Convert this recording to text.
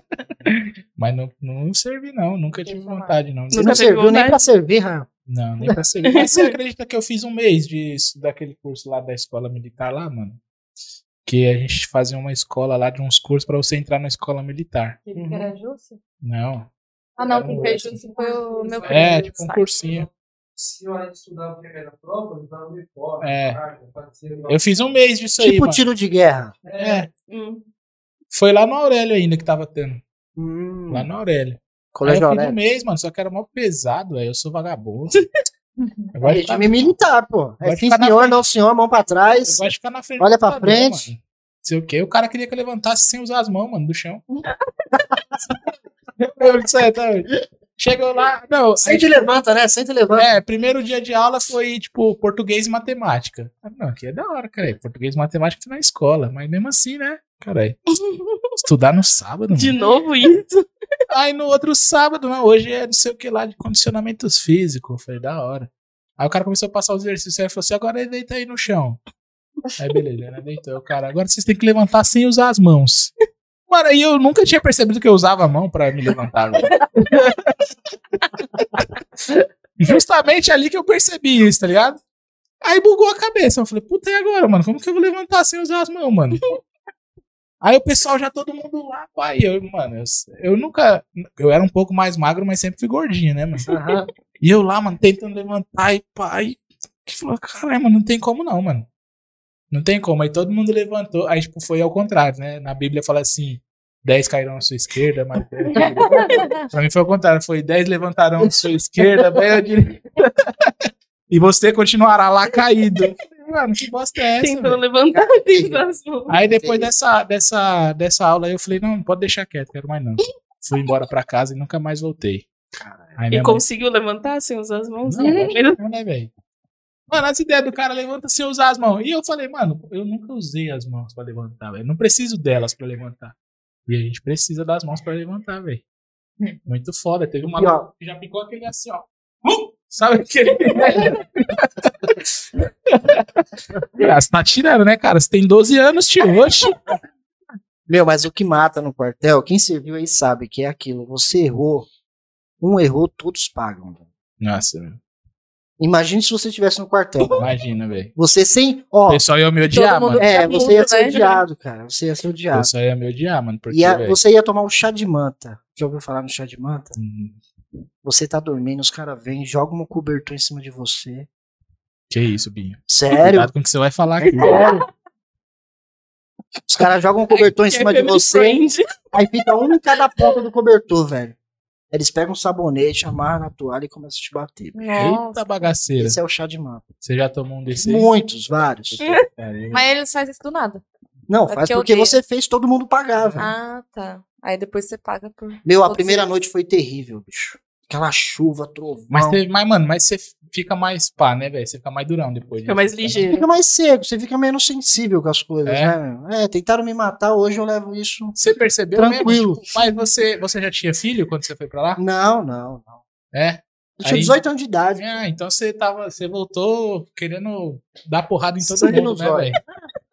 Mas não, não servi, não. Nunca tive tomar. vontade, não. Você Nunca não teve serviu nem vontade? pra servir, Rafa. Não, nem pra servir. Mas você acredita que eu fiz um mês de, daquele curso lá da escola militar lá, mano? Que a gente fazia uma escola lá de uns cursos pra você entrar na escola militar. Uhum. Era justo? Não. Ah, não, quem fez justo foi o meu É, primeiro tipo um saco. cursinho. Se eu ainda estudava porque era prova, eu estava meio fora. É. carga, fazia- Eu fiz um mês disso aí, Tipo mano. tiro de guerra. É, Hum. foi lá no Aurélio ainda que tava tendo. Hum, né? Lá no Aurélio. Aí colégio eu fiz um Aurélio. mês, mano, só que era mó pesado, velho. Eu sou vagabundo. tá- Eu gosto de ficar- Regime militar, pô. É Vai sim, ficar na senhor, não, senhor, mão pra eu trás. gosto de ficar na frente. Olha do pra computador, frente. mano. Não sei o quê. O cara queria que eu levantasse sem usar as mãos, mano, do chão. Eu disse, "É, tá, Chegou lá. Não, aí Sente e levanta, né? Sente e levanta. É, primeiro dia de aula foi, tipo, português e matemática. Ah, Não, aqui é da hora, cara. Português e matemática tá na escola, mas mesmo assim, né? Caralho. Estudar no sábado, De mano. novo isso. Aí no outro sábado, não, hoje é não sei o que lá de condicionamentos físicos. Eu Falei, da hora. Aí o cara começou a passar os exercícios. Aí ele falou assim: agora deita aí no chão. Aí beleza, né? Deitou. O cara, agora vocês têm que levantar sem usar as mãos. Mano, aí eu nunca tinha percebido que eu usava a mão pra me levantar. né? velho. Justamente ali que eu percebi isso, tá ligado? Aí bugou a cabeça. Eu falei, puta, e agora, mano? Como que eu vou levantar sem usar as mãos, mano? Aí o pessoal já todo mundo lá, pai. Eu, mano, eu, eu nunca. Eu era um pouco mais magro, mas sempre fui gordinho, né, mano? Aham. E eu lá, mano, tentando levantar e pai. Que falou, caralho, mano, não tem como não, mano. Não tem como. Aí todo mundo levantou. Aí, tipo, foi ao contrário, né? Na Bíblia fala assim: 10 cairão à sua esquerda, mas. um pra mim foi ao contrário. Foi 10 levantarão à sua esquerda, bem à direita. e você continuará lá caído. Mano, que bosta é essa? Tentando velho? levantar dentro das mãos. Ah, Aí depois Entendi. dessa, dessa, dessa aula aí eu falei, não, pode deixar quieto, quero mais não. Fui embora pra casa e nunca mais voltei. Caralho. Aí E minha mãe, conseguiu levantar sem usar as mãos? assim, Não, não, né, velho? Mano, essa ideia do cara levanta sem usar as mãos. E eu falei, mano, eu nunca usei as mãos pra levantar, velho. Não preciso delas pra levantar. E a gente precisa das mãos pra levantar, velho. Muito foda. Teve uma Hum. E, ó. que já picou aquele assim, ó. Uh! Sabe aquele. ah, você tá tirando, né, cara? Você tem 12 anos, tio. Oxe. Meu, mas o que mata no quartel, quem serviu aí sabe que é aquilo. Você errou, um errou, todos pagam. velho. Nossa, velho. Imagina se você estivesse no quartel. imagina, velho. Você sem. O Ó, pessoal ia me odiar, Todo mundo- mano. é, tá você ia puto, ser né? odiado, cara. Você ia ser O odiado. pessoal ia me odiar, mano. Porque, Ia, velho. você ia tomar um chá de manta. Já ouviu falar no chá de manta? hum, Você tá dormindo, os caras vêm, jogam uma cobertura em cima de você. Que isso, Binho. Sério? Então, Cuidado com o que você vai falar aqui. Os caras jogam um cobertor em é cima de você. Aí fica um em cada ponta do cobertor, velho. Eles pegam um sabonete, amarram na toalha e começam a te bater. Eita Nossa. bagaceira. Esse é o chá de manta. Você já tomou um desse aí? Muitos, vários. Caralho. Mas eles fazem isso do nada. Não, É faz porque eu porque odeio. você fez todo mundo pagar, velho. Ah, tá. Aí depois você paga por. Meu, a Todos primeira eles. noite foi terrível, bicho. Aquela chuva, trovão. Mas, teve- mas, mano, mas você fica mais pá, né, velho? Você fica mais durão depois. Fica né? mais Você ligeiro. fica mais seco, você fica menos sensível com as coisas, É. né? meu? É, tentaram me matar, hoje eu levo isso. Você percebeu Tranquilo. mesmo? Tipo, mas você, você já tinha filho quando você foi pra lá? Não, não, não. É? Eu tinha Aí- 18 anos de idade. Ah, então você tava, você voltou querendo dar porrada em todo Sangue mundo, nos né, olhos. velho?